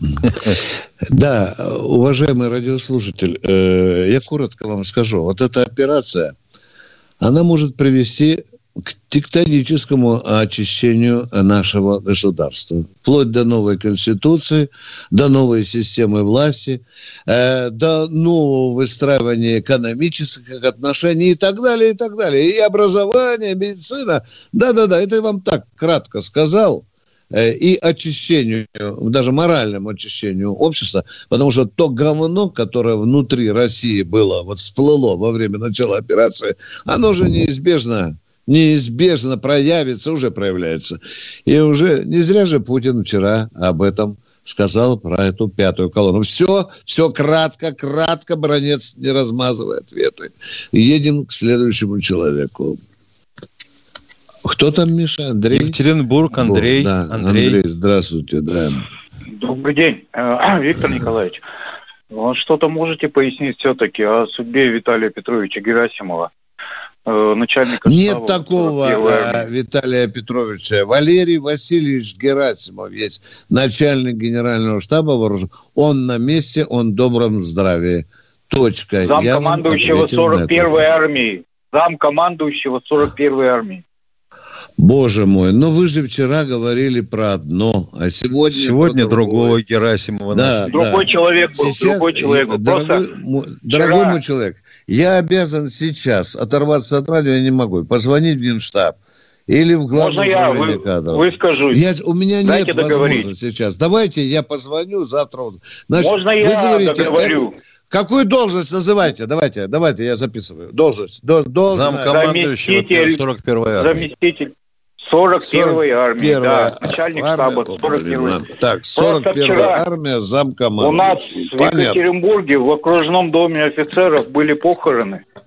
Да, уважаемый радиослушатель, э, я коротко вам скажу. Вот эта операция, она может привести к тектоническому очищению нашего государства. Вплоть до новой конституции, до новой системы власти, э, до нового выстраивания экономических отношений и так далее, и так далее. И образование, медицина. Да-да-да, это я вам так кратко сказал э, и очищению, даже моральному очищению общества, потому что то говно, которое внутри России было, вот всплыло во время начала операции, оно же неизбежно неизбежно проявится, уже проявляется. И уже не зря же Путин вчера об этом сказал про эту пятую колонну. Все, все кратко, кратко, бронец, не размазывая ответы. Едем к следующему человеку. Кто там, Миша? Андрей? Екатеринбург, Андрей. Да, Андрей. Андрей, здравствуйте, да. Добрый день, э, Виктор Николаевич. Что-то можете пояснить все-таки о судьбе Виталия Петровича Герасимова? Э, начальника Нет такого а, Виталия Петровича. Валерий Васильевич Герасимов есть начальник генерального штаба вооруженных. Он на месте, он в добром здравии. Точка. Зам командующего 41-й армии. Зам командующего 41-й армии. Боже мой, ну вы же вчера говорили про одно, а сегодня... Сегодня другого Герасимова. Да, другой да. человек был, сейчас, другой человек. Дорогой, Просто дорогой мой человек, я обязан сейчас оторваться от радио, я не могу, позвонить в Генштаб или в главное Можно я вы, кадров. выскажусь? Я, у меня Дайте нет договорить. возможности сейчас. Давайте я позвоню завтра. Значит, Можно я вы говорите, договорю? Это, Какую должность называйте? Давайте, давайте, я записываю. Должность. До, должность. Замкомандующего 41-й армии. Заместитель 41-й армии, да, начальник штаба 41-й. Так, 41-я армия, замкомандующий. У нас Понятно. в Екатеринбурге в окружном доме офицеров были похороны.